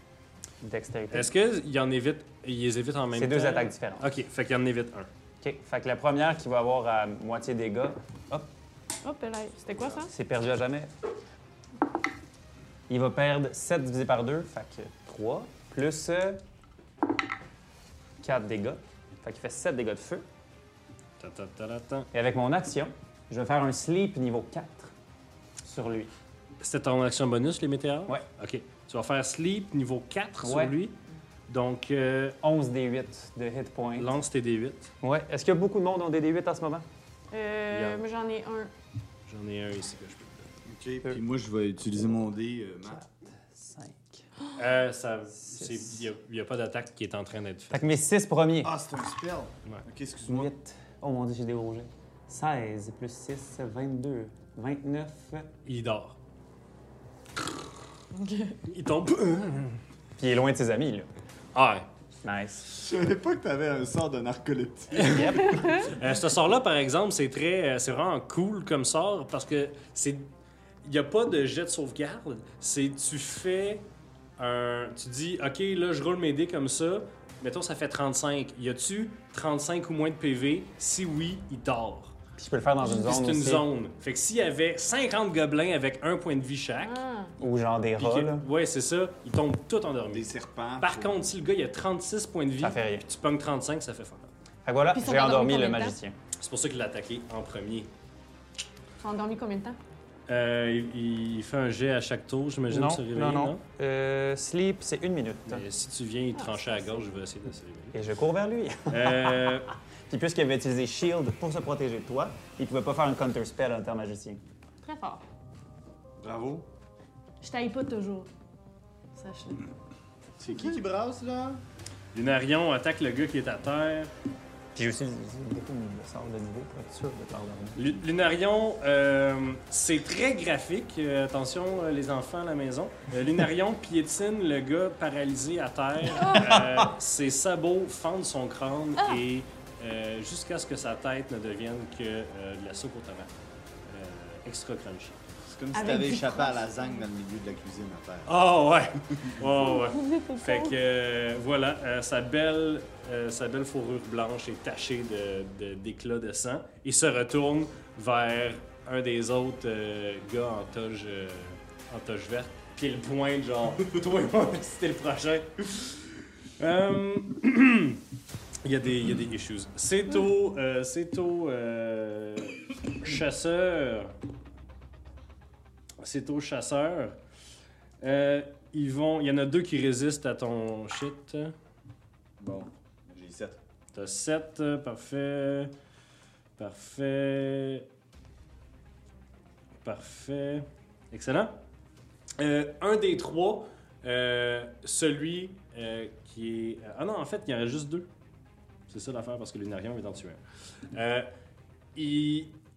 dextérité. Est-ce qu'ils en évitent, ils les évitent en même C'est temps? deux attaques différentes. OK, fait qu'il en évite un. OK. Fait que la première qui va avoir à moitié des dégâts, hop, Hop là, c'était quoi ça? c'est perdu à jamais. Il va perdre 7 divisé par 2, fait que 3, plus 4 dégâts. Fait qu'il fait 7 dégâts de feu. Ta, ta, ta, ta, ta. Et avec mon action, je vais faire un sleep niveau 4 sur lui. C'était ton action bonus, les météores? Ouais. OK. Tu vas faire Sleep niveau 4 Ouais. sur lui. Donc, euh, 11 des 8 de hit points. lance tes D8. Ouais. Est-ce qu'il y a beaucoup de monde qui ont des D8 en ce moment? Euh, Regarde. moi, j'en ai un. J'en ai un ici que je peux te Ok, puis Euh, moi, je vais utiliser mon dé, euh, Matt. 5. donner. Euh, ça... Six. Il n'y a, pas d'attaque qui est en train d'être Fait faite. que mes 6 premiers. Ah, c'est un spell! Ouais. Ok, excuse-moi. 8. Oh mon dieu, j'ai des gros jets. 16 plus 6, 22, 29, Il dort. Il tombe. Puis il est loin de ses amis, Ah, ouais. là. Nice. Je savais pas que t'avais un sort de narcoleptique. Euh, ce sort-là, par exemple, c'est très, euh, c'est vraiment cool comme sort parce que c'est, il n'y a pas de jet de sauvegarde. C'est tu fais un, tu dis, ok, là, je roule mes dés comme ça. Mettons, ça fait 35. Y a-tu 35 ou moins de PV Si oui, il dort. Puis je peux le faire dans une zone C'est une aussi, zone. Fait que s'il y avait 50 gobelins avec un point de vie chaque, Ah, Ou genre des puis rats, que- là. ouais, c'est ça, ils tombent tout Des endormis. serpents. Par faut- contre, si le gars il a 36 points de vie, Ça fait rien. puis tu pognes 35, ça fait fort. Fait que voilà, Puis ils sont j'ai endormi endormis le combien de temps? magicien. C'est pour ça qu'il l'a attaqué en premier. tu as endormi combien de temps? Euh, il il fait un jet à chaque tour, j'imagine, pour se réveiller, non? Euh, sleep, c'est une minute. Mais si tu viens il te trancher à gauche, je vais essayer de se réveiller. Et je cours vers lui. Euh, Puis puisqu'il avait utilisé shield pour se protéger de toi, il pouvait pas faire un counter spell en tant que magicien. Très fort. Bravo. Je t'aille pas toujours. Sache-le. Hmm. C'est qui qui brasse, là? Lunarion attaque le gars qui est à terre. J'ai aussi beaucoup de sorts de niveau pour être sûr de parler. Lu- Lunarion, euh, c'est très graphique. Euh, attention, euh, les enfants à la maison. Euh, Lunarion piétine le gars paralysé à terre. Euh, ses sabots fendent son crâne et euh, jusqu'à ce que sa tête ne devienne que euh, de la soupe aux tomates. Euh, extra crunchy. C'est comme si Avec t'avais du échappé à la zangue dans le milieu de la cuisine à terre. Oh ouais! Oh ouais! Fait que euh, voilà, euh, sa, belle, euh, sa belle fourrure blanche est tachée de- de- d'éclats de, sang et se retourne vers un des autres euh, gars en toge, euh, en toge verte. Puis il pointe, genre, toi et moi, c'était le prochain. Euh, Il y, a des- il y a des issues. C'est au, euh, c'est au euh, chasseur. C'est au chasseur. Euh, ils vont. Il y en a deux qui résistent à ton shit. Bon, j'ai 7. T'as 7, parfait. Parfait. Parfait. Excellent. Euh, un des trois, euh, celui euh, qui est. Ah non, en fait, il y en a juste deux. C'est ça l'affaire parce que Lunarion est en tuer un. Euh, il,